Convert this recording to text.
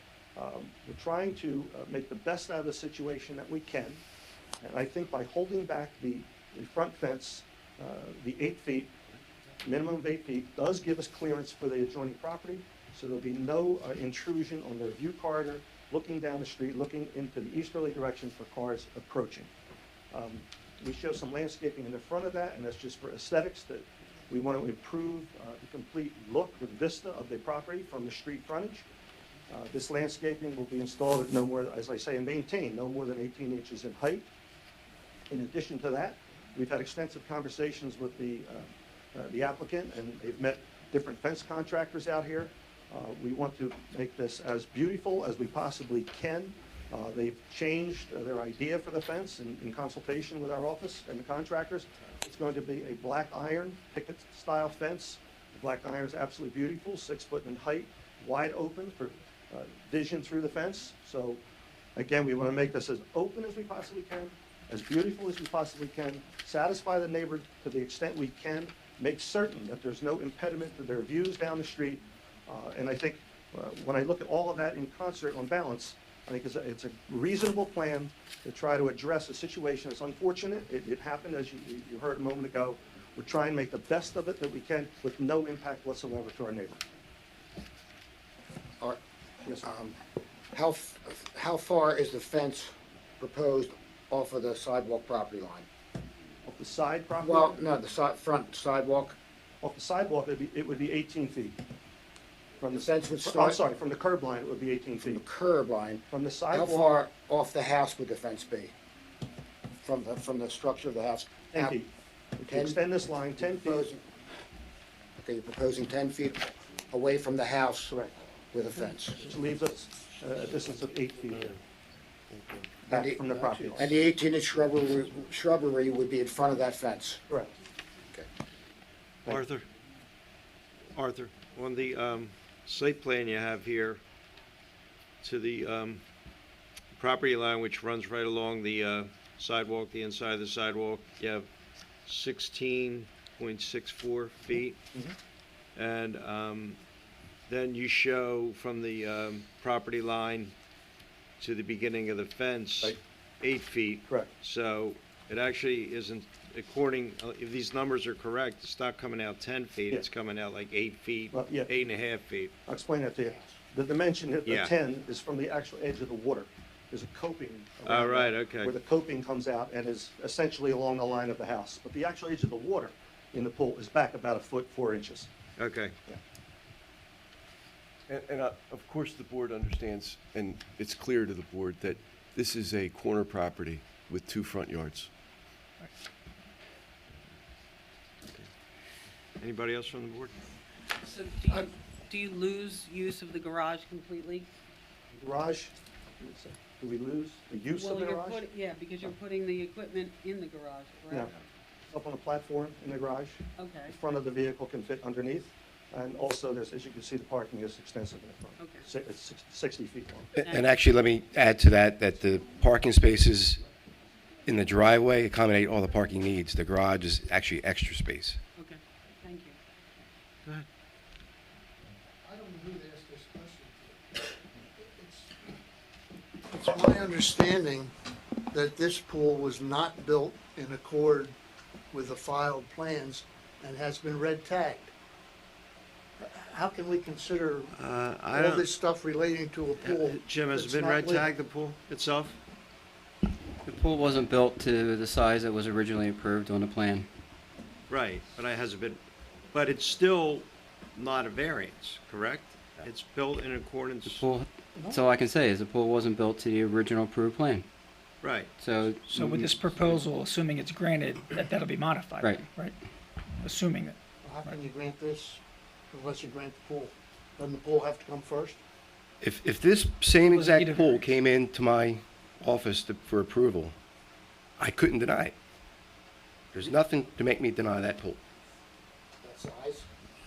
um, we're trying to uh, make the best out of the situation that we can, and I think by holding back the, the front fence, uh, the eight feet, minimum of eight feet, does give us clearance for the adjoining property, so there'll be no uh, intrusion on their view corridor, looking down the street, looking into the easterly direction for cars approaching. Um, We show some landscaping in the front of that, and that's just for aesthetics, that we want to improve uh, the complete look, the vista of the property from the street frontage. Uh, This landscaping will be installed at no more, as I say, and maintained, no more than 18 inches in height. In addition to that, we've had extensive conversations with the, uh, uh, the applicant, and they've met different fence contractors out here. Uh, We want to make this as beautiful as we possibly can. Uh, They've changed uh, their idea for the fence in in consultation with our office and the contractors. It's going to be a black iron picket-style fence. The black iron is absolutely beautiful, six foot in height, wide open for uh, vision through the fence. So Again, we want to make this as open as we possibly can, as beautiful as we possibly can, satisfy the neighbor to the extent we can, make certain that there's no impediment to their views down the street. Uh, And I think, uh, when I look at all of that in concert on balance, I think it's a, it's a reasonable plan to try to address a situation that's unfortunate. It, it happened, as you, you- you heard a moment ago. We're trying to make the best of it that we can with no impact whatsoever to our neighbor. Are, Yes, sir. um, how, f- how far is the fence proposed off of the sidewalk property line? Off the side property. Well, no, the si- front sidewalk, Off the sidewalk, it'd be, it would be 18 feet. From The fence would fr- I'm start- Oh, sorry, from the curb line, it would be 18 from the feet. curb line, From the how sidewalk, far off the house would the fence be? From the, from the structure of the house? 10 Now, feet. If you 10 extend this line 10 feet, proposing- Okay, you're proposing ten feet away from the house? correct, With a fence. which leaves us uh, a distance of 8 feet back And the- from the property line. And the eighteen-inch shrubbery, shrubbery would be in front of that fence? Correct. Okay. Thank you. Arthur, Arthur, on the um, site plan you have here, to the um, property line which runs right along the uh, sidewalk, the inside of the sidewalk, you have 16.64 feet. Mm-hmm. And um, then you show from the um, property line to the beginning of the fence, Right. eight feet. Correct. So it actually isn't, according, uh, if these numbers are correct, it's not coming out 10 feet, Yeah. it's coming out like eight feet, Well, yeah. eight and a half feet. I'll explain that to you. The dimension of the Yeah. 10 is from the actual edge of the water. There's a coping. around All right, that, okay. Where the coping comes out and is essentially along the line of the house. But the actual edge of the water in the pool is back about a foot, 4 inches. Okay. And, and uh, of course, the board understands, and it's clear to the board, that this is a corner property with two front yards. Anybody else from the board? So do you, do you lose use of the garage completely? Garage, do we lose the use of Well, the you're garage? put- Yeah, because you're putting the equipment in the garage, Yeah, correct? up on a platform in the garage. Okay, The front of the vehicle can fit underneath. And also, there's, as you can see, the parking is extensive in the front. Okay. Si- It's six- 60 feet long. And actually, let me add to that, that the parking spaces in the driveway accommodate all the parking needs. The garage is actually extra space. okay, thank you. Go ahead. I don't know who to ask this question to. It's- It's my understanding that this pool was not built in accord with the filed plans and has been red tagged. How can we consider Uh, I all don't, uh, this stuff relating to a pool? Jim, has it that's been not red legal? tagged, the pool itself? The pool wasn't built to the size that was originally approved on the plan. Right, but it hasn't been, but it's still not a variance, correct? It's built in accordance, The pool, that's all I can say is the pool wasn't built to the original approved plan. right. So, So with this proposal, assuming it's granted, that that'll be modified, Right. right? Assuming that. How can you grant this unless you grant the pool? Doesn't the pool have to come first? If, if this same Well, you exact don't- pool came into my office to- for approval, I couldn't deny it. There's nothing to make me deny that pool. That size?